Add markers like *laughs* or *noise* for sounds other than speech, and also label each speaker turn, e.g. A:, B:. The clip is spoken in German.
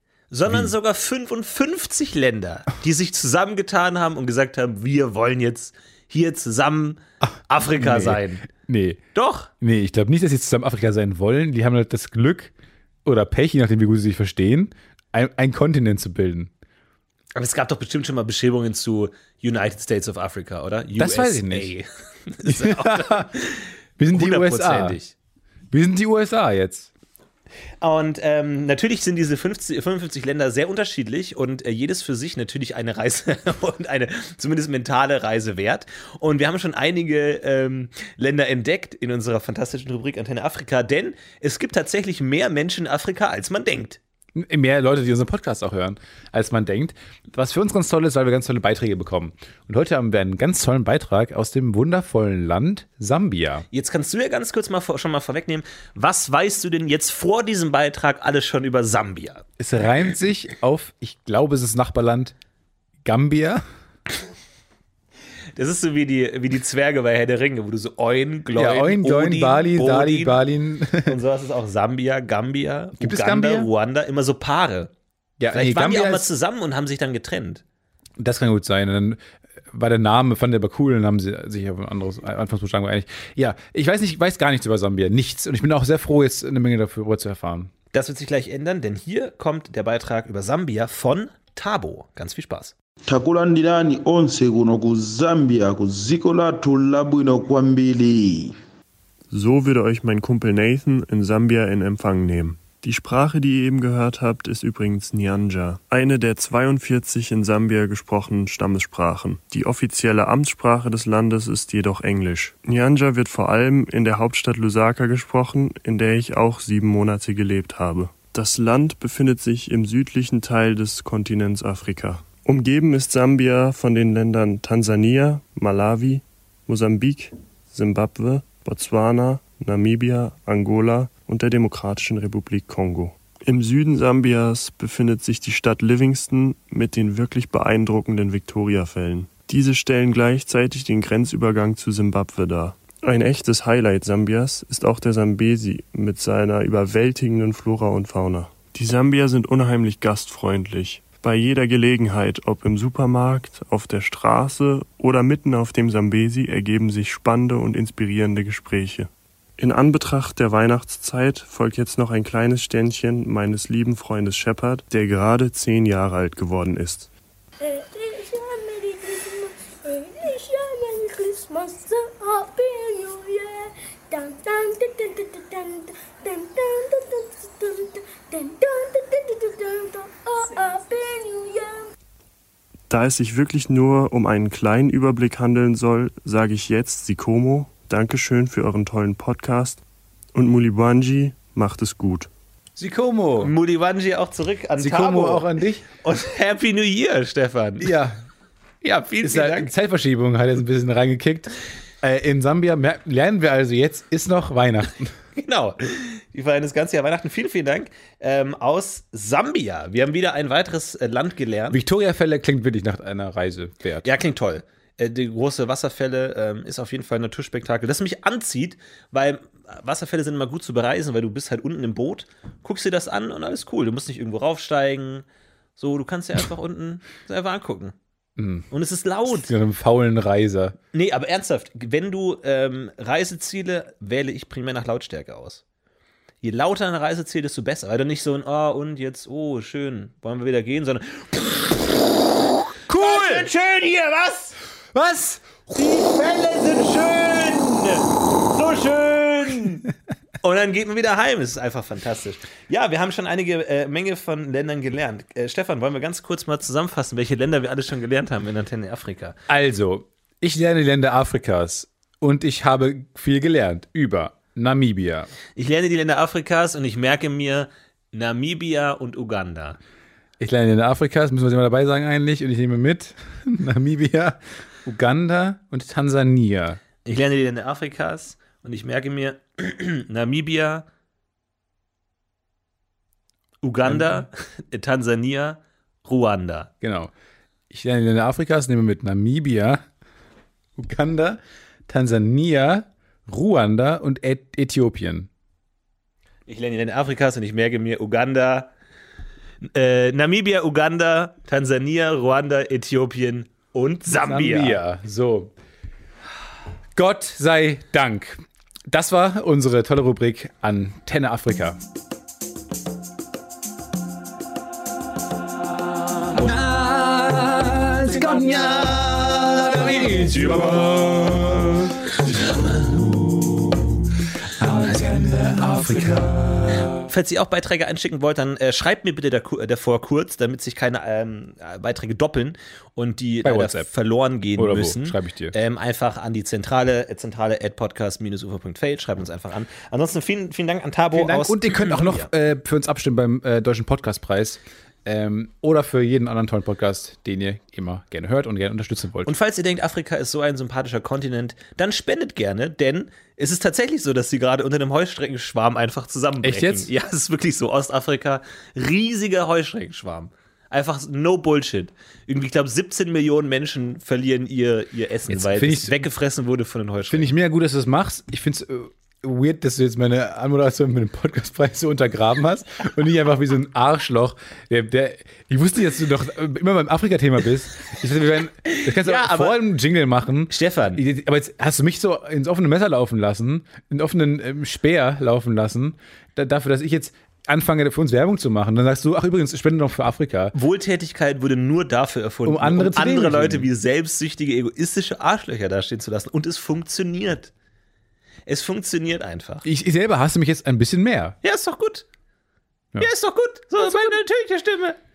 A: sondern sogar 55 Länder, die sich zusammengetan haben und gesagt haben, wir wollen jetzt hier zusammen Afrika sein.
B: Nee.
A: Doch,
B: Nee, ich glaube nicht, dass sie zusammen Afrika sein wollen. Die haben halt das Glück oder Pech, je nachdem, wie gut sie sich verstehen, ein, ein Kontinent zu bilden.
A: aber es gab doch bestimmt schon mal Beschreibungen zu United States of Africa, oder?
B: Das weiß ich
A: USA. *laughs*
B: nicht. *laughs* Wir sind die USA.
A: Hundertprozentig.
B: Wir sind die USA jetzt.
A: Und ähm, natürlich sind diese 50, 55 Länder sehr unterschiedlich und äh, jedes für sich natürlich eine Reise *laughs* und eine zumindest mentale Reise wert. Und wir haben schon einige ähm, Länder entdeckt in unserer fantastischen Rubrik Antenne Afrika, denn es gibt tatsächlich mehr Menschen in Afrika, als man denkt.
B: mehr Leute, die unseren Podcast auch hören, als man denkt. Was für uns ganz toll ist, weil wir ganz tolle Beiträge bekommen. Und heute haben wir einen ganz tollen Beitrag aus dem wundervollen Land Sambia.
A: Jetzt kannst du ja ganz kurz mal vor, schon mal vorwegnehmen, was weißt du denn jetzt vor diesem Beitrag alles schon über Sambia?
B: Es reimt sich auf, ich glaube, es ist Nachbarland Gambia.
A: Das ist so wie die, wie die Zwerge bei Herr der Ringe, wo du so Oin, Gloin,
B: ja, Oin, Gloin,
A: Odin,
B: Bali, Dali,
A: Bodin
B: Balin.
A: Und sowas ist auch Sambia, Gambia,
B: Gibt es
A: Uganda,
B: Gambia?
A: Ruanda, immer so Paare.
B: Ja,
A: Vielleicht waren die auch
B: Gambia
A: mal
B: ist-
A: zusammen und haben sich dann getrennt.
B: Das kann gut sein. Dann war der Name, fand er aber cool und haben sie sich auf ein anderes Anfangsbuchstaben geeinigt. Ja, ich weiß nicht, weiß gar nichts über Sambia. Nichts. Und ich bin auch sehr froh, jetzt eine Menge darüber zu erfahren.
A: Das wird sich gleich ändern, denn hier kommt der Beitrag über Sambia von Tabo. Ganz viel Spaß.
C: takulandirani onse kuno ku zambia ku dziko lathu labwino kwambiri
D: So würde euch mein Kumpel Nathan in Sambia in Empfang nehmen. Die Sprache, die ihr eben gehört habt, ist übrigens Nyanja, eine der 42 in Sambia gesprochenen Stammessprachen. Die offizielle Amtssprache des Landes ist jedoch Englisch. Nyanja wird vor allem in der Hauptstadt Lusaka gesprochen, in der ich auch sieben Monate gelebt habe. Das Land befindet sich im südlichen Teil des Kontinents Afrika. Umgeben ist Sambia von den Ländern Tansania, Malawi, Mosambik, Simbabwe, Botswana, Namibia, Angola und der Demokratischen Republik Kongo. Im Süden Sambias befindet sich die Stadt Livingston mit den wirklich beeindruckenden Victoriafällen. Diese stellen gleichzeitig den Grenzübergang zu Simbabwe dar. Ein echtes Highlight Sambias ist auch der Sambesi mit seiner überwältigenden Flora und Fauna. Die Sambier sind unheimlich gastfreundlich. Bei jeder Gelegenheit, ob im Supermarkt, auf der Straße oder mitten auf dem Sambesi, ergeben sich spannende und inspirierende Gespräche. In Anbetracht der Weihnachtszeit folgt jetzt noch ein kleines Ständchen meines lieben Freundes Shepard, der gerade zehn Jahre alt geworden ist.
E: Wish you a Merry Christmas. Wish you a Merry Christmas. A Happy New Year. Dun, dun, dun, dun, dun, dun, dun, dun, dun, dun, dun, dun, dun, dun, dun, dun, dun, dun, dun, dun. A Happy New Year.
D: Da es sich wirklich nur um einen kleinen Überblick handeln soll, sage ich jetzt Sikomo, Dankeschön für euren tollen Podcast und Mulibwanji, macht es gut.
B: Sikomo.
A: Mudiwanji auch zurück an
B: Sikomo
A: Tabo.
B: auch an dich.
A: und Happy New Year, Stefan.
B: Ja.
A: Ja, vielen,
B: Ist
A: vielen
B: ja,
A: Dank.
B: Zeitverschiebung hat jetzt ein bisschen reingekickt. Äh, in Sambia mer- lernen wir also jetzt, ist noch Weihnachten.
A: Genau. Wir feiern das ganze Jahr Weihnachten. Vielen, vielen Dank. Ähm, aus Sambia. Wir haben wieder ein weiteres äh, Land
B: *laughs*
A: gelernt.
B: Victoria-Fälle klingt wirklich nach einer Reise wert.
A: Ja, klingt toll. Äh, die große Wasserfälle ähm, ist auf jeden Fall ein Naturspektakel, das mich anzieht, weil Wasserfälle sind immer gut zu bereisen, weil du bist halt unten im Boot, guckst dir das an und alles cool. Du musst nicht irgendwo raufsteigen. So, du kannst dir einfach unten einfach angucken. Und es ist laut.
B: So einem faulen Reiser.
A: Nee, aber ernsthaft, wenn du ähm, Reiseziele, wähle ich primär nach Lautstärke aus. Je lauter ein Reiseziel, desto besser. Weil du nicht so ein, ah und jetzt, oh, schön, wollen wir wieder gehen, sondern
B: Cool!
A: schön hier, was?
B: Was?
A: Fälle sind schön! So schön! Und dann geht man wieder heim. Es ist einfach fantastisch. Ja, wir haben schon einige äh, Menge von Ländern gelernt. Äh, Stefan, wollen wir ganz kurz mal zusammenfassen, welche Länder wir alle schon gelernt haben in Antenne Afrika?
B: Also, ich lerne die Länder Afrikas und ich habe viel gelernt über Namibia,
A: Ich lerne die Länder Afrikas und ich merke mir Namibia und Uganda.
B: Ich lerne in Afrika, das müssen wir immer dabei sagen eigentlich. Und ich nehme mit *laughs* Namibia, Uganda und Tansania.
A: Ich lerne die Länder Afrikas und ich merke mir *clears throat* Namibia, Uganda, *laughs* Tansania, Ruanda.
B: Genau. Ich lerne die Länder Afrikas, nehme mit Namibia, Uganda, Tansania, Ruanda und Ä Äthiopien.
A: Ich lerne die Länder Afrikas und ich merke mir Uganda, äh, Namibia, Uganda, Tansania, Ruanda, Äthiopien und Sambia.
B: Sambia. So. Gott sei Dank. Das war unsere tolle Rubrik Antenne Afrika.
A: Falls ihr auch Beiträge einschicken wollt, dann äh, schreibt mir bitte da, ku- äh, davor kurz, damit sich keine ähm, äh, Beiträge doppeln und die leider
B: WhatsApp.
A: verloren gehen
B: Oder wo?
A: müssen.
B: Schreib ich dir.
A: Ähm, einfach an die zentrale, äh, zentrale at podcast-ufer.fail. Schreibt uns einfach an. Ansonsten vielen, vielen Dank an Tabo
B: Vielen Dank.
A: aus.
B: Und ihr könnt auch noch
A: Ja.
B: äh, für uns abstimmen beim äh, Deutschen Podcastpreis. Ähm, oder für jeden anderen tollen Podcast, den ihr immer gerne hört und gerne unterstützen wollt.
A: Und falls ihr denkt, Afrika ist so ein sympathischer Kontinent, dann spendet gerne, denn es ist tatsächlich so, dass sie gerade unter einem Heuschreckenschwarm einfach zusammenbrechen.
B: Echt jetzt?
A: Ja, *laughs* es ist wirklich so. Ostafrika, riesiger Heuschreckenschwarm. Einfach no bullshit. Irgendwie, ich glaube, 17 Millionen Menschen verlieren ihr, ihr Essen,
B: Jetzt
A: weil
B: find
A: es
B: ich-
A: weggefressen wurde von den Heuschrecken.
B: Finde ich mega gut, dass du das machst. Ich finde es weird, dass du jetzt meine Anmoderation mit dem Podcastpreis so untergraben hast und nicht einfach wie so ein Arschloch. Der, der, ich wusste jetzt, dass du doch immer beim Afrika-Thema bist. Ich dachte, wir werden, das kannst du
A: Ja,
B: auch vor
A: aber-
B: dem Jingle machen.
A: Stefan.
B: Aber jetzt hast du mich so ins offene Messer laufen lassen, in offenen ähm, Speer laufen lassen, da, dafür, dass ich jetzt anfange, für uns Werbung zu machen. Dann sagst du, ach übrigens, ich spende noch für Afrika.
A: Wohltätigkeit wurde nur dafür erfunden,
B: Um andere zu
A: andere
B: demütigen.
A: Leute wie selbstsüchtige, egoistische Arschlöcher dastehen zu lassen. Und es funktioniert. Es funktioniert einfach.
B: Ich, ich selber hasse mich jetzt ein bisschen mehr.
A: Ja, ist doch gut. Ja, ist doch gut. So, das ist meine natürliche Stimme.